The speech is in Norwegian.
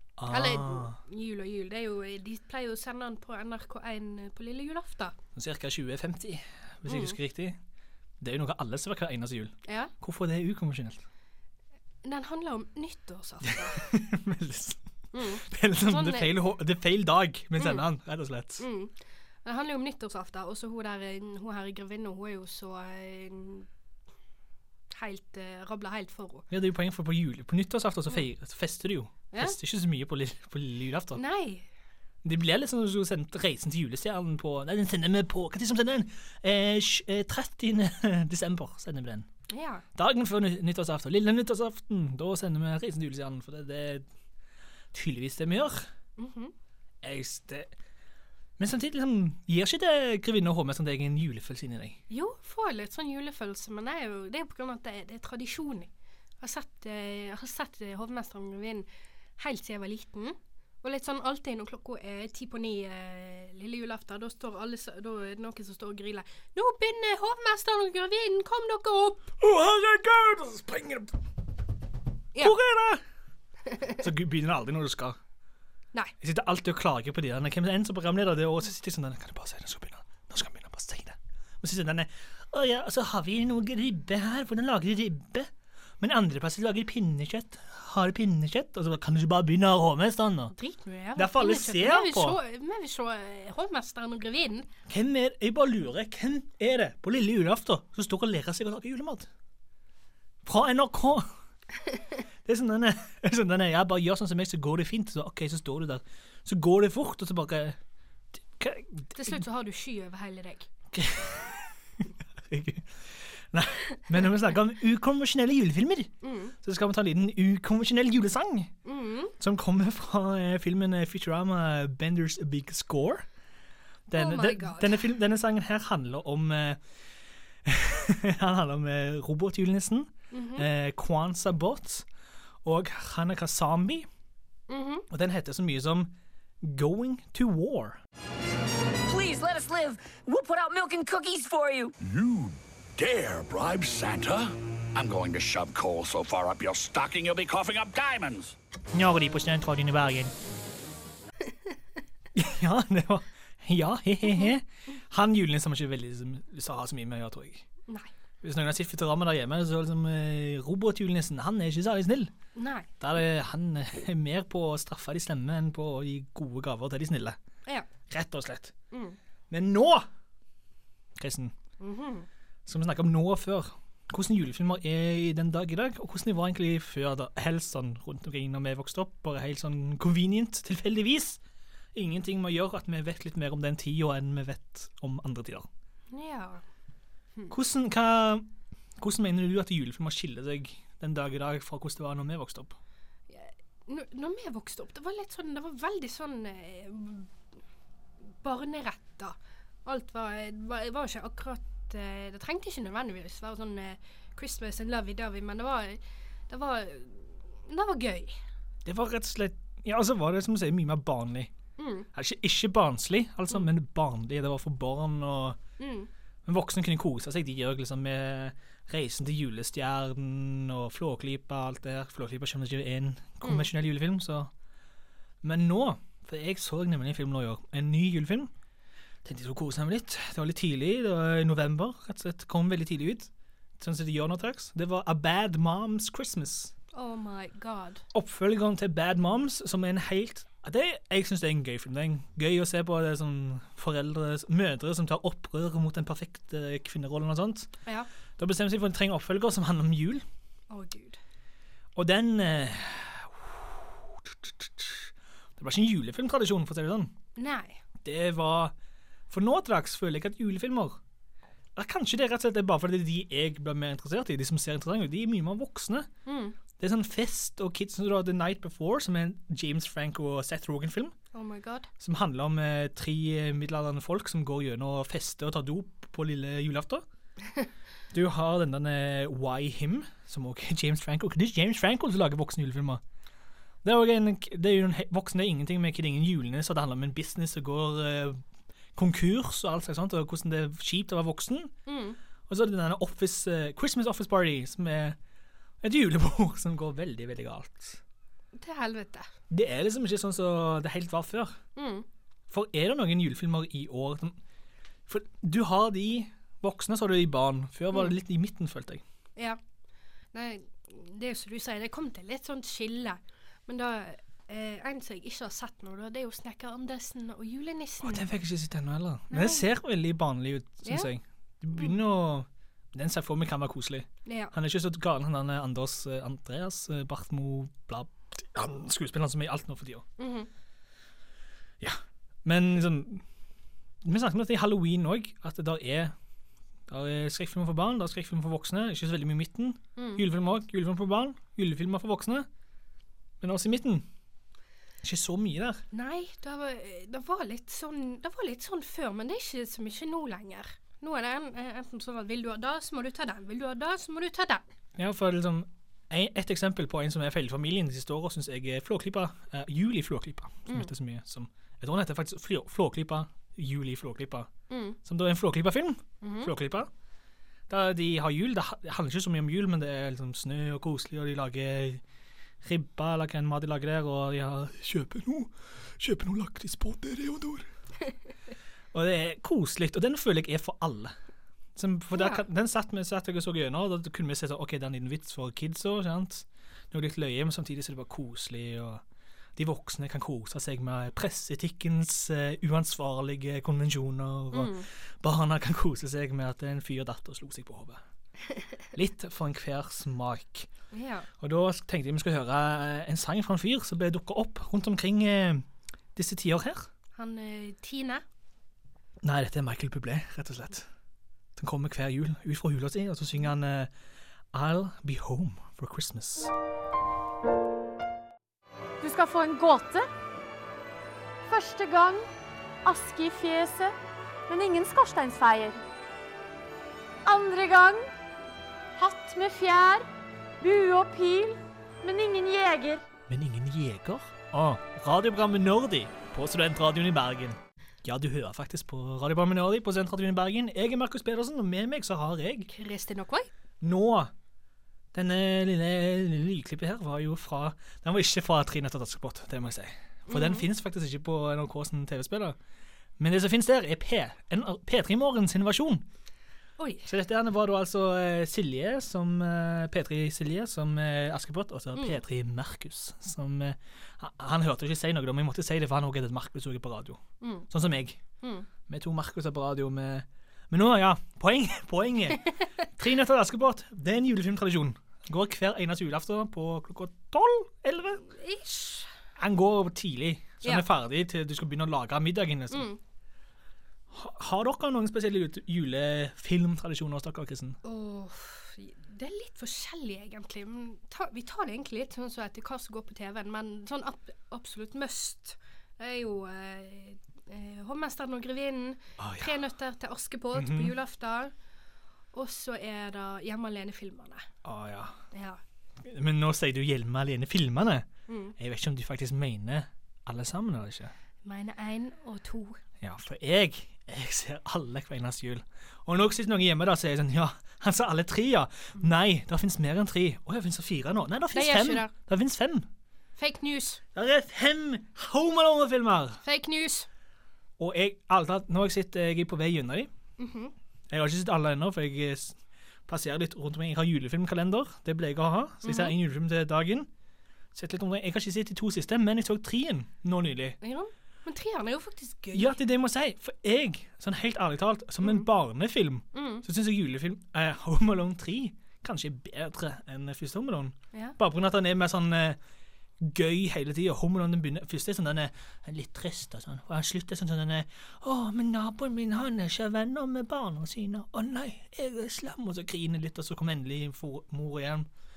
Eller Jul og jul. Det er jo, de pleier jo å sende den på NRK1 på lille julaften. Ca. 2050, hvis Mm. jeg husker riktig. Det er jo noe alle ser hver eneste jul. Ja. Hvorfor er det ukonvensjonelt? Den handler om nyttårsaften. Veldig s- Det er liksom Sånn det, er er- feil, hå- det er feil dag vi sender han, rett og slett. Mm. Den handler jo om nyttårsaften, og så hun der eh, hun her i grevinna, hun er jo så eh, Helt eh, Rabla helt for henne. Ja, det er jo poeng for på, jul, på nyttårsaften så feir, så fester du jo. Mm. Ja. Fester ikke så mye på, lille- på lille julaften. Nei. Det blir litt sånn som du sendte Reisen til julestjernen på Nei, den sender vi på Når sender den? Eh, sj- eh, 30. desember sender vi den. Ja. Dagen før ny- nyttårsaften. Lille nyttårsaften. Da sender vi Reisen til julestjernen, for det, det er tydeligvis det vi gjør. Mhm. Jeg s- det. Men samtidig liksom, gir ikke det Grevinne og Hovmesteren deg en julefølelse inni deg? Jo, får litt sånn julefølelse, men det er jo det er jo på grunn av at det er, det er tradisjon. Jeg har sett, eh, jeg har sett eh, Hovmesteren og grevinnen helt siden jeg var liten. Og litt sånn alltid når klokka er ti på ni eh, lille julaften, da, står alle, s- da er det noen som står og griler. 'Nå begynner Hovmesteren og grevinnen, kom dere opp!' Å, herregud! Og så springer det Ja. Hvor er det? Så gu- begynner det aldri når du skal. Nei. Jeg sitter alltid og klager på de der. Hvem er det en som programleder det året? Så sitter jeg sånn der, Kan du bare si det? Nå skal jeg begynne. Nå skal jeg begynne. Bare si det. Og så sitter den der Å ja, og så har vi noe ribbe her. Hvordan lager de ribbe? Men andre plasser lager de pinnekjøtt. Har de pinnekjøtt? Og så bare, kan du ikke bare begynne å sånn, ha hovmesteren nå? Drit nå i det. Det er for alle ser på. Vi vil se eh, Hovmesteren og grevinnen. Hvem er Jeg bare lurer. Hvem er det på lille julaften som står og lærer seg å lage julemat? Fra NRK! Det er sånn denne, det er sånn denne Jeg bare gjør sånn som meg, så går det fint. Så, ok, så står du der. Så går det fort, og så bare hva, Til slutt så har du sky over hele deg. Nei, men når vi snakker om ukonvensjonelle julefilmer, Mm. så skal vi ta en liten ukonvensjonell julesang. Som kommer fra eh, filmen eh, Futurama Benders Big Score. Denne, Oh my den- God. denne, film, denne sangen her handler om eh, Han handler om eh, robotjulenissen, Mhm. eh, Kwanza Bot og Hanaka Zambi. Mhm. Og den heter så mye som Going to War. Please let us live. We'll put out milk and cookies for you. You dare bribe Santa? I'm going to shove coal so far up your stocking you'll be coughing up diamonds. Når de på studentradioen i Bergen. ja, det var Ja, he-he-he. Han julenissen som ikke veldig som, sa så mye med å gjøre, tror jeg. Nei. Hvis noen har sett Futurama der hjemme, så er det liksom eh, robotjulenissen Han er ikke særlig snill. Nei. Der er han eh, er mer på å straffe de slemme enn på å gi gode gaver til de snille. Ja. Rett og slett. Men nå, Kristen, skal vi snakke om nå og før. hvordan julefilmer er i den dag i dag, og hvordan de var egentlig før. da, Helst sånn rundt omkring når vi vokste opp, bare helt sånn convenient, tilfeldigvis. Ingenting med å gjøre at vi vet litt mer om den tida enn vi vet om andre tider. Ja. Hvordan, hva, hvordan mener du at julefilmer skiller seg den dag i dag fra hvordan det var når vi vokste opp? Når, når vi vokste opp, det var litt sånn Det var veldig sånn eh, barneretta. Alt var Det var, det var ikke akkurat eh, Det trengte ikke nødvendigvis være sånn eh, Christmas and lovey dovey, men det var Det var Det var gøy. Det var rett og slett Ja, altså var det som du sier, mye mer barnlig. Ja, Ikke, ikke barnslig, altså, men barnlig. Det var for barn og Men voksne kunne kose seg, de òg, liksom, med Reisen til julestjernen og Flåklypa og alt det der. Flåklypa skjønner ikke er en konvensjonell julefilm, så Men nå, for jeg så nemlig en film nå i år, en ny julefilm. Tenkte jeg skulle kose meg litt. Det var litt tidlig, det var i november. rett og slett, Kom veldig tidlig ut. Sånn som de gjør nå til dags. Det var A Bad Mom's Christmas Oh my god. oppfølgeren til Bad Moms, som er en helt det, Jeg syns det er en gøy film. Det er en gøy å se på det er sånn foreldre, mødre som tar opprør mot den perfekte kvinnerollen og sånt. Ja. Da bestemmer seg for en trenger oppfølger som handler om jul, Oh gud. og den eh, Det var ikke en julefilmtradisjon, for å si det sånn. Nei. Det var For nå til dags føler jeg at julefilmer ja, Kanskje det rett og slett er bare fordi de jeg blir mer interessert i, de som ser interessante ut, de er mye mer voksne. Det er sånn fest og kids som du har The Night Before, som er en James Franco og Seth Rogan-film, Oh my god. som handler om eh, tre eh, middelaldrende folk som går gjennom og fester og tar dop på lille julaften. Du har den der eh, Why Him, som også er James Franco. Det er ikke James Franco som lager voksne julefilmer. Det er, også en, det er jo en he- voksne det er ingenting med Kid Ingen julene, så det handler om en business som går eh, konkurs og alt slags sånt, og hvordan det er kjipt å være voksen. Og så er det denne office, eh, Christmas Office Party, som er et julebord som går veldig, veldig galt. Til helvete. Det er liksom ikke sånn som det helt var før. For er det noen julefilmer i år som For du har de voksne, så har du de barn. Før var det litt i midten, følte jeg. Ja. Nei, det er jo som du sier, det kom til litt sånt skille. Men da eh, En som jeg ikke har sett nå, da, det er jo Snekker Andersen og Julenissen. Og den fikk jeg ikke sett ennå heller. Men den ser veldig barnlig ut, syns Ja. jeg. Du begynner å Den ser jeg for meg kan være koselig. ja. Han er ikke så gal, han der Anders eh, Andreas eh, Bartmo bla, han, Skuespilleren som er i alt nå for tida. Ja. Men liksom Vi snakket om dette i halloween òg, at det der er der er skrekkfilmer for barn, der er skrekkfilmer for voksne. Ikke så veldig mye i midten. Julefilmer òg. Julefilmer for barn, julefilmer for voksne. Men også i midten. Ikke så mye der. Nei, det var, det var litt sånn Det var litt sånn før, men det er ikke så mye nå lenger. Nå er det en, eh, enten sånn at vil du ha det, så må du ta den. Vil du ha det, så må du ta den. Ja, for liksom en- Et eksempel på en som er feil i familien de siste åra, syns jeg er Flåklypa. eh, Juli Flåklypa, som heter så mye som Jeg tror den heter faktisk Flå, Flåklypa. Juli Flåklypa. Som da er en Flåklypa-film. Flåklypa. Da de har jul. Det ha- det handler ikke så mye om jul, men det er liksom snø og koselig, og de lager ribba eller hva enn mat de lager der, og de har Kjøper noe Kjøper noe lakris på Reodor. og det er koselig, og den føler jeg er for alle. Som, for der, Ja. kan- Den satt vi satt jeg og så gjennom, og da kunne vi se sånn, ok, det er en liten vits for kids også, sant? Noe litt løye, men samtidig så er det bare koselig. og De voksne kan kose seg med presseetikkens eh, uansvarlige konvensjoner. og Barna kan kose seg med at en fyr og datter slo seg på hodet. Litt for enhver smak. Ja. Og da tenkte jeg vi skulle høre eh, en sang fra en fyr som ble dukka opp rundt omkring eh, disse tider her. Han eh, Tine. Nei, dette er Michael Bublé, rett og slett. Den kommer hver jul, ut fra hula si, og så synger han eh, I'll be home for Christmas. Du skal få en gåte. Første gang aske i fjeset, men ingen skorsteinsfeier. Andre gang hatt med fjær, bue og pil, men ingen jeger. Men ingen jeger? Ah, radioprogrammet Nordi på Studentradioen i Bergen. Ja, du hører faktisk på radioprogrammet Nordi på Studentradioen i Bergen. Jeg er Markus Pedersen, og med meg så har jeg Kristin Okwai. nå Denne lille, lille lydklippet her var jo fra Den var ikke fra Tre nøtter til Askepott, det må jeg si. For den fins faktisk ikke på NRK sin TV-spiller. Men det som fins der, er P, P3 Morgen sin versjon. Oi. Så dette her var da altså eh, Silje som eh, P3 Silje som eh, Askepott, og så P3 Markus som eh, han, han hørte ikke si noe, da, men jeg måtte si det, for han også heter Markus og er på radio. Sånn som meg. Vi to Markuser på radio med Men nå, ja. Poeng, poenget. Tre nøtter til Askepott. Det er en julefilmtradisjon. Går hver eneste julaften på klokka tolv? Elleve? Ish. Han går tidlig, så han Ja. er ferdig til du skal begynne å lage middagen. Liksom. Mm. Ha- Har dere noen spesielle jule- julefilmtradisjoner hos dere, Kristen? Åh, det er litt forskjellig, egentlig. Men ta, vi tar det egentlig litt sånn som etter hva som går på TV-en, men sånn ab absolutt must det er jo eh, eh, 'Hovmesteren og grevinnen', Å, Ah, ja. 'Tre nøtter til Askepott' Mhm. på julaften. Og så er det 'Hjemme alene-filmene'. Å ja. Ja. Men nå sier du 'Hjelme alene'-filmene. Mm. Jeg vet ikke om du faktisk mener alle sammen eller ikke. Mine én og to. Ja, for jeg, jeg ser alle hver eneste jul. Og når jeg sitter noen hjemme da, så er jeg sånn, ja, han sa alle tre, ja. Nei, det finnes mer enn tre. Åja, det finnes det fire nå. Nei, det finnes Nei, jeg fem. skjønner. Det finnes fem. Fake news! Det er fem Home Alone-filmer. Fake news! Og jeg, alt, alt, når jeg sitter, jeg er på vei gjennom dem. Mhm. Jeg har ikke sett alle ennå, for jeg eh, s- passerer litt rundt omkring. Jeg har julefilmkalender, det pleier jeg å ha. Så jeg Mhm. ser en julefilm til dagen. Sett litt omkring. Jeg har ikke sett de to siste, men jeg så treen nå nylig. Ja. Men treeren er jo faktisk gøy. Ja, det er det jeg må si. For jeg, sånn helt ærlig talt, som en barnefilm, Mm. så syns jeg julefilm eh, Home Alone 3 kanskje er bedre enn første Home Alone. Ja. Bare pga. at den er mer sånn eh, gøy hele tida. Home Alone den begynner, første er sånn den er litt trist og sånn. Og han slutter sånn sånn den er Å, men naboen min, han er ikke venner med barna sine. Å nei, jeg er slem. Og så griner litt, og så kommer endelig for, mor igjen.